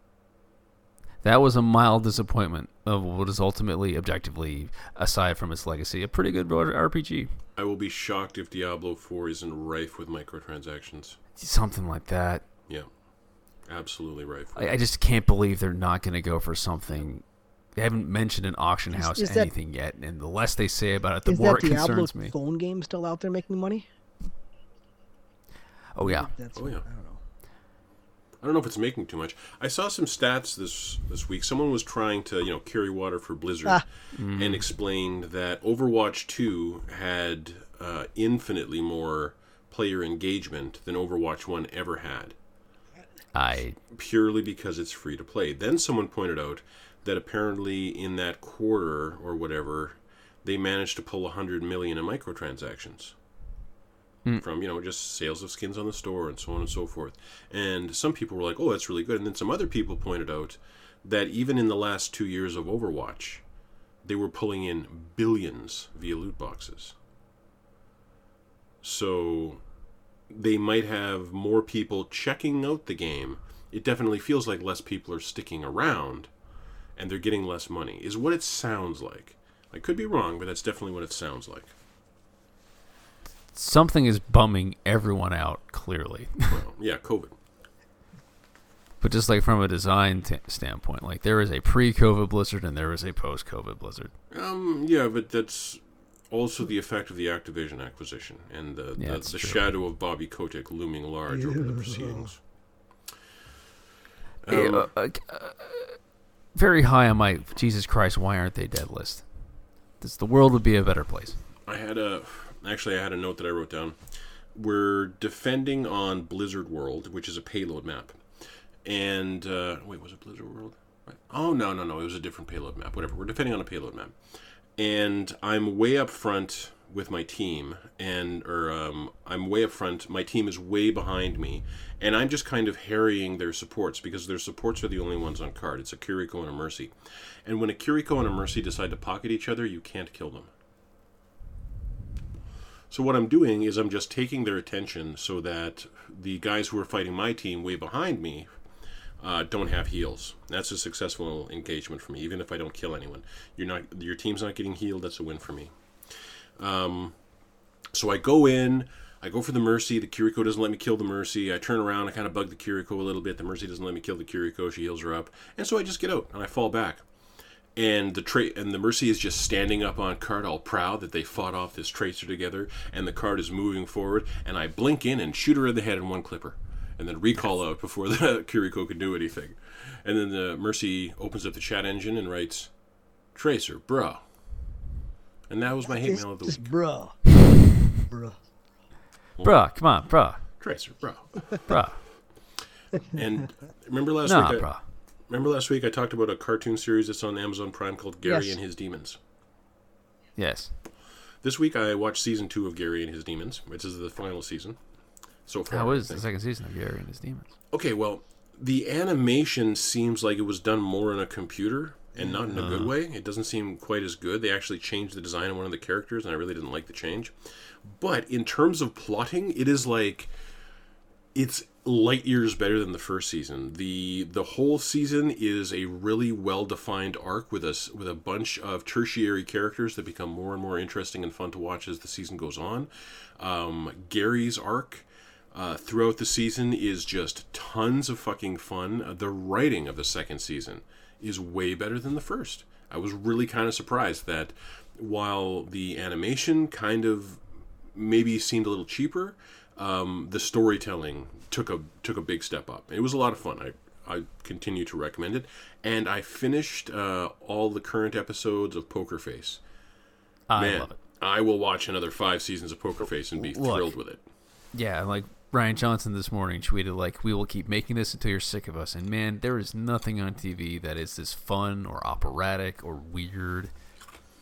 That was a mild disappointment of what is ultimately, objectively, aside from its legacy, a pretty good R- RPG. I will be shocked if Diablo Four isn't rife with microtransactions. Something like that. Yeah, absolutely rife. I, I just can't believe they're not going to go for something. They haven't mentioned an auction house is that- anything yet, and the less they say about it, the is more that it Diablo concerns me. phone game still out there making money? Oh yeah, That's Oh, yeah. I don't know. I don't know if it's making too much. I saw some stats this this week. Someone was trying to you know carry water for Blizzard, Ah. and explained that Overwatch Two had uh, infinitely more player engagement than Overwatch One ever had. I purely because it's free to play. Then someone pointed out that apparently in that quarter or whatever, they managed to pull 100 million in microtransactions from, you know, just sales of skins on the store and so on and so forth. And some people were like, "Oh, that's really good." And then some other people pointed out that even in the last 2 years of Overwatch, they were pulling in billions via loot boxes. So they might have more people checking out the game. It definitely feels like less people are sticking around and they're getting less money, is what it sounds like. I could be wrong, but that's definitely what it sounds like. something is bumming everyone out clearly. Well, yeah, COVID. But just like from a design t- standpoint, like there is a pre-COVID Blizzard and there is a post-COVID Blizzard. Um, yeah, but that's also the effect of the Activision acquisition and the, Yeah, the, it's the true. shadow of Bobby Kotick looming large over the proceedings. Yeah, Um, uh, uh, uh, very high on my Jesus Christ, why aren't they dead list? This, the world would be a better place. I had a actually I had a note that I wrote down. We're defending on Blizzard World, which is a payload map. And uh, wait, was it Blizzard World? Right. Oh no, no, no! It was a different payload map. Whatever. We're defending on a payload map, and I'm way up front with my team, and or um, I'm way up front. My team is way behind me, and I'm just kind of harrying their supports because their supports are the only ones on card. It's a Kiriko and a Mercy, and when a Kiriko and a Mercy decide to pocket each other, you can't kill them. So what I'm doing is I'm just taking their attention so that the guys who are fighting my team way behind me uh, don't have heals. That's a successful engagement for me, even if I don't kill anyone. You're not your team's not getting healed. That's a win for me. So I go in, I go for the Mercy. The Kiriko doesn't let me kill the Mercy. I turn around, I kind of bug the Kiriko a little bit. The Mercy doesn't let me kill the Kiriko. She heals her up, and so I just get out and I fall back. And the tra- and the Mercy is just standing up on Card, all proud that they fought off this tracer together. And the Card is moving forward, and I blink in and shoot her in the head in one clipper, and then recall out before the Kiriko could do anything. And then the Mercy opens up the chat engine and writes, "Tracer, bruh." And that was my hate It's mail of the just week. bruh. bruh. Bruh, come on, bruh, Tracer, bruh. bruh, And remember last nah, week? I, bruh. Remember last week I talked about a cartoon series that's on Amazon Prime called Gary Yes. and His Demons. Yes, This week I watched season two of Gary and His Demons, which is the final season so far. how is I think. the second season of Gary and his demons? Okay, well, the animation seems like it was done more on a computer and not in a good way. It doesn't seem quite as good. They actually changed the design of one of the characters, and I really didn't like the change. But in terms of plotting, it is like it's light years better than the first season. The the whole season is a really well defined arc with us with a bunch of tertiary characters that become more and more interesting and fun to watch as the season goes on. Um, Gary's arc uh, throughout the season is just tons of fucking fun. Uh, The writing of the second season is way better than the first. I was really kind of surprised that while the animation kind of maybe seemed a little cheaper, um, the storytelling took a took a big step up. It was a lot of fun. I I continue to recommend it, and I finished uh, all the current episodes of Poker Face. I Man, love it. I will watch another five seasons of Poker Face and be Look. thrilled with it. Yeah, like Ryan Johnson this morning tweeted like we will keep making this until you're sick of us. And man, there is nothing on TV that is this fun or operatic or weird